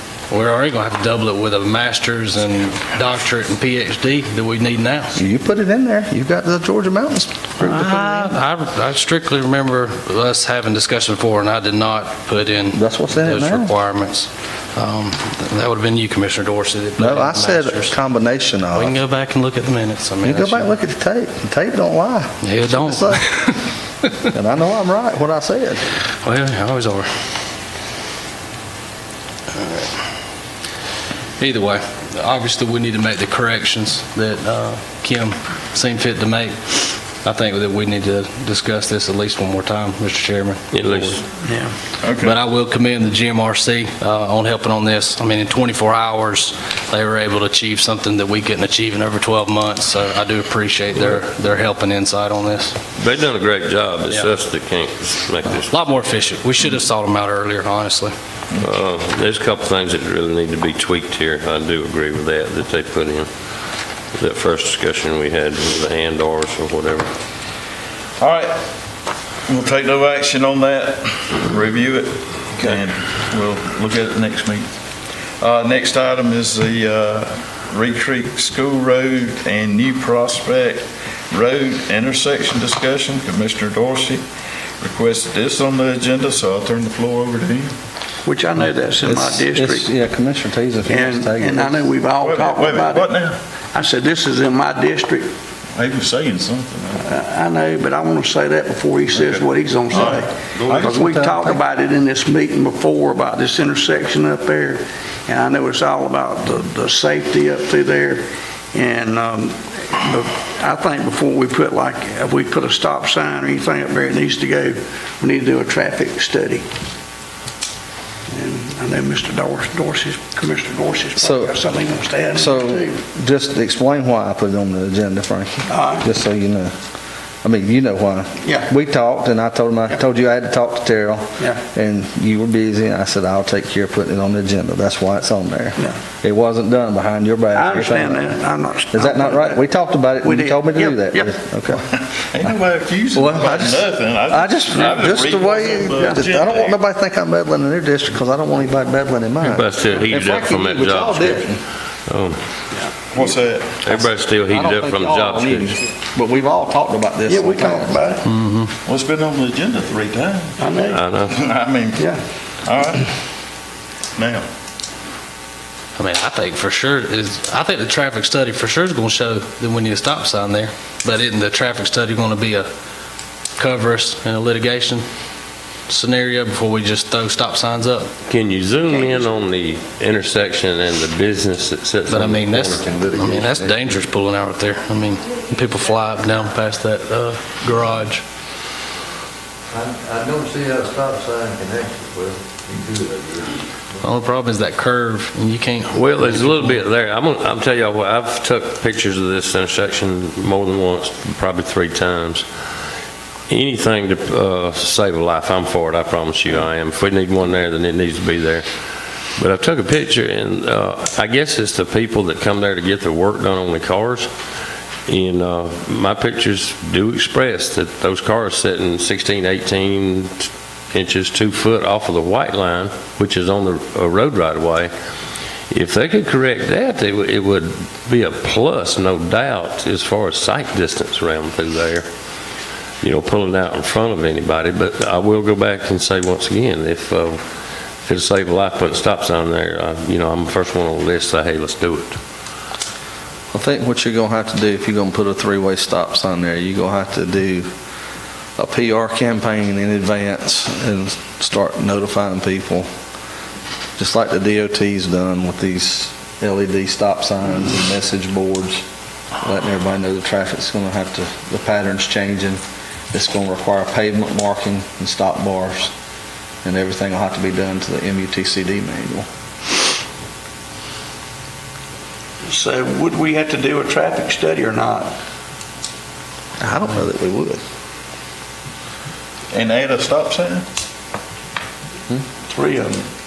We're already going to have to double it with a master's and doctorate and PhD that we need now. You put it in there. You've got the Georgia Mountains. group to put it in. I I strictly remember us having discussion before, and I did not put in That's what's in it those now. requirements. Um, That would have been you, Commissioner Dorsey. that put in No, the I said a master's. combination We can go of. back and look at the minutes. I mean, You go that's- back, and look at the tape. The tape don't lie. Yeah, don't. It's like- And I know I'm right, what I said. Well, Oh, yeah, always are. Either way, obviously, we need to make the corrections that uh, Kim seemed fit to make. I think that we need to discuss this at least one more time, Mr. Chairman. At least, But I will commend the GMRC uh, on helping on this. I mean, in 24 hours, they were able to achieve something that we couldn't achieve in over 12 months, so I do appreciate their, their help and insight on this. they've done a great job. It's Yeah. us that can't make A this. lot more efficient. We should have sought them out earlier, honestly. Uh, there's a couple things that really need to be tweaked here. I do agree with that, that they put in. That first discussion we had with the and/or's or whatever. All right, we'll take no action on that, review it, and we'll look at it next meeting. Uh, Next item is the uh, Reed Creek School Road and New Prospect Road intersection discussion. Commissioner Dorsey requested this on the agenda, so I'll turn the floor over to him. Which I know that's in my It's- it's- district. Yeah, Commissioner Tease, if he wants And, to take and I it. know we've all Wait a minute, talked wait a minute, about What it. now? I said, this is in my district. He was saying something. I I know, but I want to say that before he says what he's going to All right, say. go ahead. Because we talked about it in this meeting before, about this intersection up there. And I know it's all about the, the safety up through there. And, um, but I think before we put like, if we put a stop sign or anything up there, it needs to go, we need to do a traffic study. And I know Mr. Dors- Dorsey's, Commissioner Dorsey's So- probably got something he wants to add. in So there, too. just explain why I put it on the agenda, Frankie, All right. just so you know. I mean, you know why. Yeah. We talked and I told him, I Yeah. told you I had to talk to Terrell. Yeah. And you were busy and I said, I'll take care of putting it on the agenda. That's why it's on there. Yeah. It wasn't done behind your back. I or something. understand that, I'm not. Is that not right? We talked about it We and you did. told me to do Yep, that. yep. Okay. Ain't nobody accusing him Well, I about just- nothing. I just, I'm just the reading what's way, on the I don't agenda. want nobody to think I'm meddling in their district because I don't want anybody meddling in mine. Everybody's still And heated up Frankie from that did what y'all job did. description. Um, What's that? Everybody's still I don't heated up think from the y'all job knew, description. But we've all talked about this. Yeah, we in the past. talked about it. Well, it's been on the agenda three Mm-hmm. times. I know. I know. I mean, Yeah. all right. Now. I mean, I think for sure is, I think the traffic study for sure is going to show that we need a stop sign there. But isn't the traffic study going to be a cover us in a litigation scenario before we just throw stop signs up? Can you zoom in on the intersection and the business that sits But I on the mean, that's, I corner? mean, that's dangerous pulling out right there. I mean, people fly up and down past that uh, garage. I, I don't see how a stop sign connects with, you do it, you Only problem is that curve, and you can't. Well, there's a little bit there. I'm, gonna- I'll tell y'all what, I've took pictures of this intersection more than once, probably three times. Anything to, uh, save a life, I'm for it, I promise you I am. If we need one there, then it needs to be there. But I took a picture and, uh, I guess it's the people that come there to get their work done on the cars. And, uh, my pictures do express that those cars sitting 16, 18 inches, two foot off of the white line, which is on the, uh, road right of way. If they could correct that, it would, it would be a plus, no doubt, as far as sight distance around through there. You know, pulling out in front of anybody, but I will go back and say once again, if, uh, if it'll save a life putting stop sign there, uh, you know, I'm the first one on the list, say, hey, let's do it. I think what you're gonna have to do, if you're gonna put a three-way stop sign there, you're gonna have to do a PR campaign in advance and start notifying people, just like the DOT's done with these LED stop signs and message boards, letting everybody know the traffic's gonna have to, the pattern's changing. It's gonna require pavement marking and stop bars, and everything will have to be done to the MUTCD manual. So would we have to do a traffic study or not? I don't know that we would. And add a stop sign? Three of them.